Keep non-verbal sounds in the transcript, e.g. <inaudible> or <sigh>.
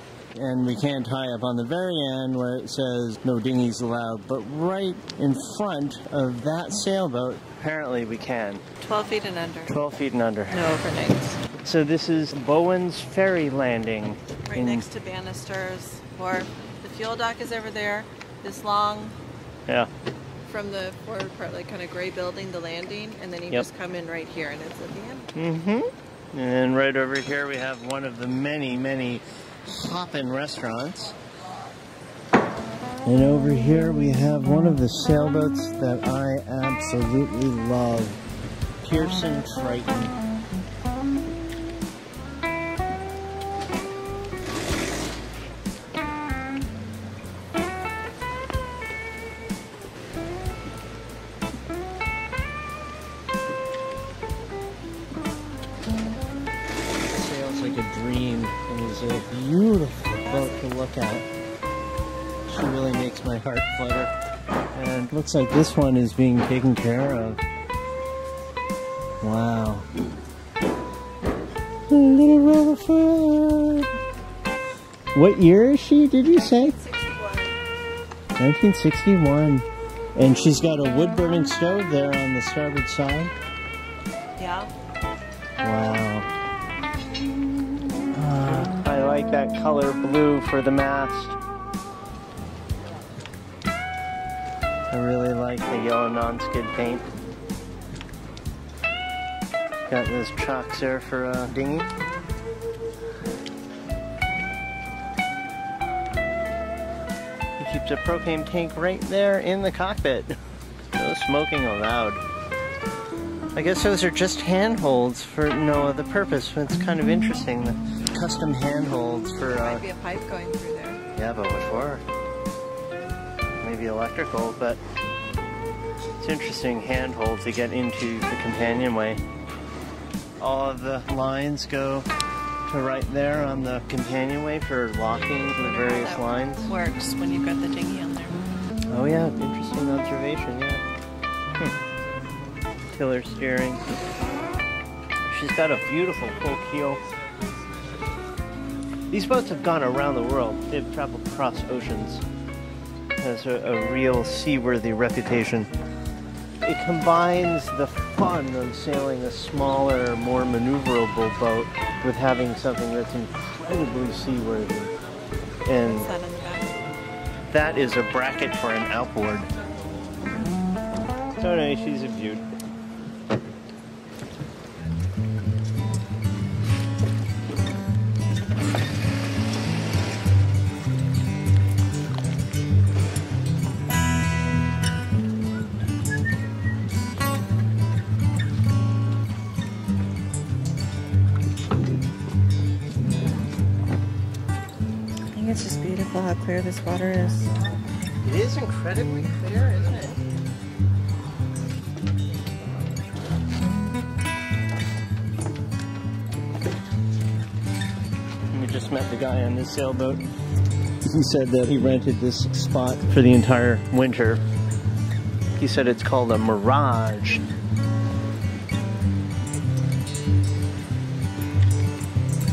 and we can't tie up on the very end where it says no dinghies allowed, but right in front of that sailboat, apparently we can. 12 feet and under. 12 feet and under. No overnights. So this is Bowen's Ferry Landing. Right in- next to Bannister's Wharf. The fuel dock is over there. This long Yeah. from the forward part, like kind of gray building, the landing, and then you Yep. just come in right here, and it's at the end. Mm-hmm. And then right over here we have one of the many, many hoppin' restaurants. And over here we have one of the sailboats that I absolutely love. Pearson Triton. Looks like this one is being taken care of. Wow. A little rover fur. What year is she, did you say? 1961. And she's got a wood burning stove there on the starboard side. Yeah. Wow. Uh, I like that color blue for the mast. Like the yellow non-skid paint. Got those chocks there for a dinghy. He keeps a propane tank right there in the cockpit. <laughs> No smoking allowed. I guess those are just handholds for no other purpose. It's kind of interesting. The custom handholds for, There uh, might be a pipe going through there. yeah, but what for? Maybe electrical, but it's interesting handhold to get into the companionway. All of the lines go to right there on the companionway for locking the various That lines. Works when you've got the dinghy on there. Oh yeah, interesting observation, yeah. Hmm. Tiller steering. She's got a beautiful full keel. These boats have gone around the world. They've traveled across oceans. Has a, a real seaworthy reputation. It combines the fun of sailing a smaller, more maneuverable boat with having something that's incredibly seaworthy. And Is that in the back? that is a bracket for an outboard. So no, she's a beaut. Clear this water is. It is incredibly clear, isn't it? We just met the guy on this sailboat. He said that he rented this spot for the entire winter. He said it's called a Mirage.